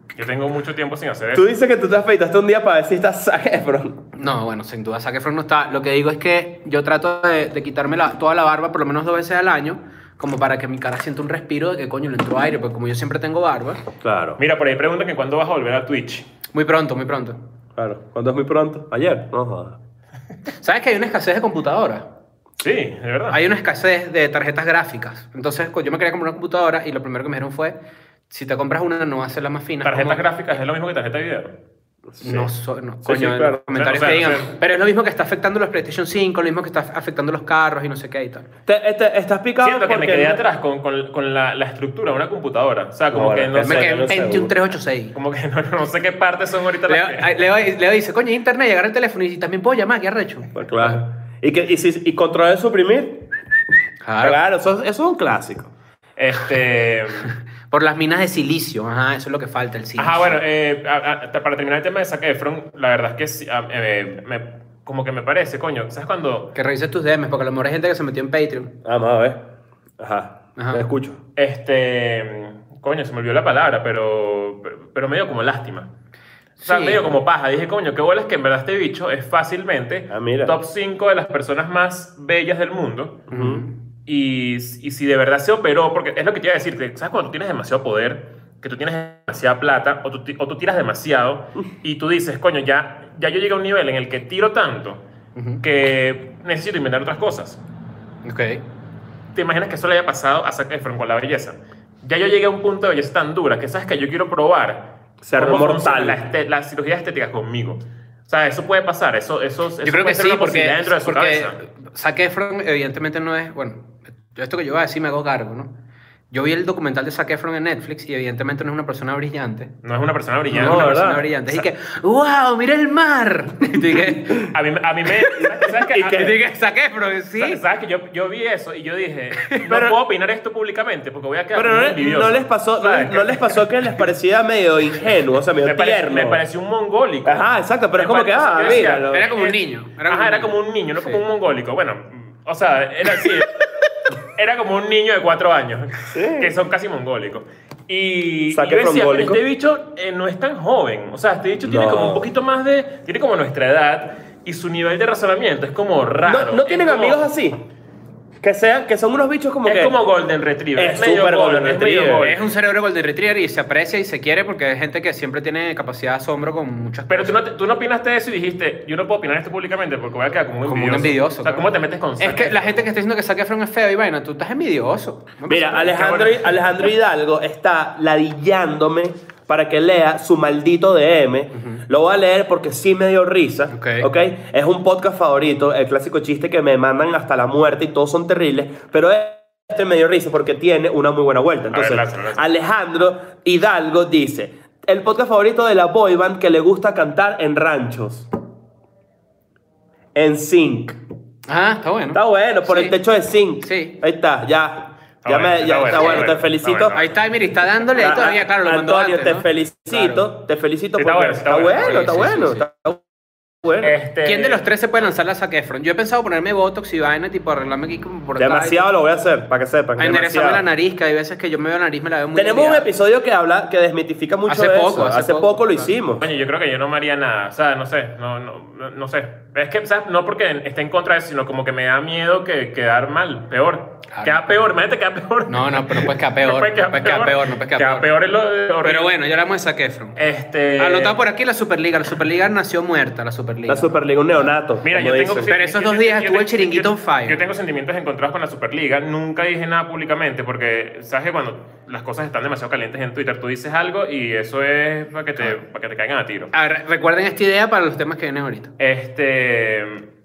Yo tengo mucho tiempo sin hacer Tú eso. dices que tú te afeitaste un día para ver si estás Zac Efron. No, bueno, sin duda Zac Efron no está. Lo que digo es que yo trato de, de quitarme la- toda la barba por lo menos dos veces al año, como para que mi cara sienta un respiro de que coño le entró aire, porque como yo siempre tengo barba, Claro. Mira, por ahí preguntan que cuándo vas a volver a Twitch. muy pronto, muy pronto. Claro. ¿Cuándo es muy pronto? ¿Ayer? No jodas. ¿Sabes que hay una escasez de computadoras? Sí, de verdad. Hay una escasez de tarjetas gráficas. Entonces, cu- yo me quería comprar una computadora y lo primero que me dijeron fue, si te compras una no va a ser la más fina. Tarjetas Como- gráficas es lo mismo que tarjeta de video. No, so- no, Sí, coño, sí, en los claro. comentarios O sea, que o sea, digan. o sea- Pero es lo mismo que está afectando los PlayStation 5, lo mismo que está afectando los carros y no sé qué y tal. Te- este- estás picado Siento que me porque- quedé atrás con, con- con la, la estructura de una computadora. O sea, como No, que bueno, no es sé. me quedé no en sé, Pentium bro. 386. Como que no, no sé qué partes son ahorita las que- Leo, Leo- Leo dice, coño, hay internet, y agarra el teléfono y también puedo llamar, qué arrecho. Pues claro. ¿Y, que, y, si- y controlar y suprimir? Claro, eso, eso es un clásico. Este. Por las minas de silicio, ajá, eso es lo que falta, el silicio. Ajá, bueno, eh, a- a- para terminar el tema de Zac Efron, la verdad es que sí, a- eh, me- como que me parece, coño. ¿Sabes cuando? Que revises tus DMs, porque a lo mejor hay gente que se metió en Patreon. Ah, Vamos a ver. Ajá. Ajá. Te escucho. Este. Coño, se me olvidó la palabra, pero. Pero me dio como lástima. O sea, Sí. medio como paja. Dije, coño, qué bolas que en verdad este bicho es fácilmente Ah, mira. top 5 de las personas más bellas del mundo. Y, y si de verdad se operó, porque es lo que te iba a decir, que, ¿sabes? Cuando tú tienes demasiado poder, que tú tienes demasiada plata, o tú, ti- o tú tiras demasiado, y tú dices, coño, ya, ya yo llegué a un nivel en el que tiro tanto Ujú. que necesito inventar otras cosas. Ok. ¿Te imaginas que eso le haya pasado a Zac Efron con la belleza? Ya yo llegué a un punto de belleza tan dura que sabes que yo quiero probar Ser cómo mortal. funciona La, este- la cirugía estética conmigo. O sea, eso puede pasar. Eso, eso, eso Yo creo puede que ser sí, una porque, posibilidad dentro de su porque cabeza. Zac Efron evidentemente no es, bueno, yo esto que yo voy a decir me hago cargo, ¿no? Yo vi el documental de Zac Efron en Netflix y evidentemente no es una persona brillante. No es una persona No, brillante. es una ¿verdad? persona brillante. Así que, ¡wow! ¡Mira el mar! Y dije, A mí, a mí me... ¿Sabes qué? Y A- que- y dije, Zac Efron, sí. sa- ¿Sabes que yo, yo vi eso y yo dije, no Pero- puedo opinar esto públicamente porque voy a quedar Pero como no, un le- envidioso. no les pasó, no ¿Sabes les, qué? no les pasó que les parecía medio ingenuo, o sea, medio me, pare- tierno. me pareció un mongólico. Ajá, exacto, pero es Me como que, pare- ah, yo decía, míralo. Era como un eh, niño. Ajá, era como un niño, no como Sí. un mongólico. Bueno, mm, o sea, era así. era como un niño de cuatro años, que son casi mongólicos. Y, y yo Saque decía, pero frongólico. este bicho eh, no es tan joven. O sea, este bicho tiene No. como un poquito más de. Tiene como nuestra edad y su nivel de razonamiento es como raro. No, no tienen es como- amigos así. Que sean, que son unos bichos como Es que. como Golden Retriever. Es súper Golden es medio Retriever. golden. Es un cerebro golden retriever y se aprecia y se quiere porque es gente que siempre tiene capacidad de asombro con muchas Pero tú cosas. no, te- tú no opinaste eso y dijiste, yo no puedo opinar esto públicamente porque voy a quedar como un Como un envidioso. envidioso, O sea, claro. ¿cómo te metes con Es Zac que la Efron? gente que está diciendo que Zac Efron es feo y vaina, tú estás envidioso. No me Mira, parece- Alejandro, Qué bueno. Alejandro Hidalgo está ladillándome para que lea su maldito DM. Lo voy a leer porque sí me dio risa. Ok. ok. Es un podcast favorito, el clásico chiste que me mandan hasta la muerte y todos son terribles. Pero este me dio risa porque tiene una muy buena vuelta. A ver, Entonces, lánzalo, lánzalo. Alejandro Hidalgo dice: El podcast favorito de la boy band que le gusta cantar en ranchos. En zinc. Ah, está bueno. Está bueno, por Sí. el techo de zinc. Sí. Ahí está, ya. Está ya bueno, me- está ya bueno, está está bueno, bueno, te está felicito. bueno. Ahí está, mira, y está dándole ahí todavía, claro, lo mandó Ah, Antonio, antes, te ¿no? felicito, Claro. te felicito Está por bueno, eso. está bueno. bueno, Sí, está sí, bueno, sí, sí. está bueno. Este- ¿Quién de los tres se puede lanzar la Zac Efron? Yo he pensado ponerme Botox y vaina, tipo arreglarme aquí como por acá. demasiado lo voy a hacer, para que sepan. A enderezarme demasiado. la nariz, que hay veces que yo me veo la nariz, me la veo muy Tenemos un delgada. episodio que habla, que desmitifica mucho Hace de eso. poco, hace poco, poco, lo claro. hicimos. Coño, yo creo que yo no me haría nada. O sea, no sé, no, no, no- no sé. Es que, ¿sabes? No porque esté en contra de eso, sino como que me da miedo que quedar mal, peor. Claro. Queda peor, imagínate, queda peor. No, no, pero no puedes quedar peor, puede no puedes quedar peor, no puedes quedar Queda peor es lo de- horrible. Pero bueno, ya hablamos de Zac Efron. Eh, Este... Anotado por aquí la Superliga. La Superliga nació muerta, la Superliga. La Superliga, un neonato. Mira, como yo tengo... dicen. Pero esos yo- dos yo- días yo- estuvo el yo- chiringuito yo- on fire. Yo tengo sentimientos encontrados con la Superliga. Nunca dije nada públicamente porque, ¿sabes? que Cuando las cosas están demasiado calientes en Twitter, tú dices algo y eso es para que Ah. te, para que te caigan a tiro. A ver, recuerden esta idea para los temas que vienen ahorita. Este,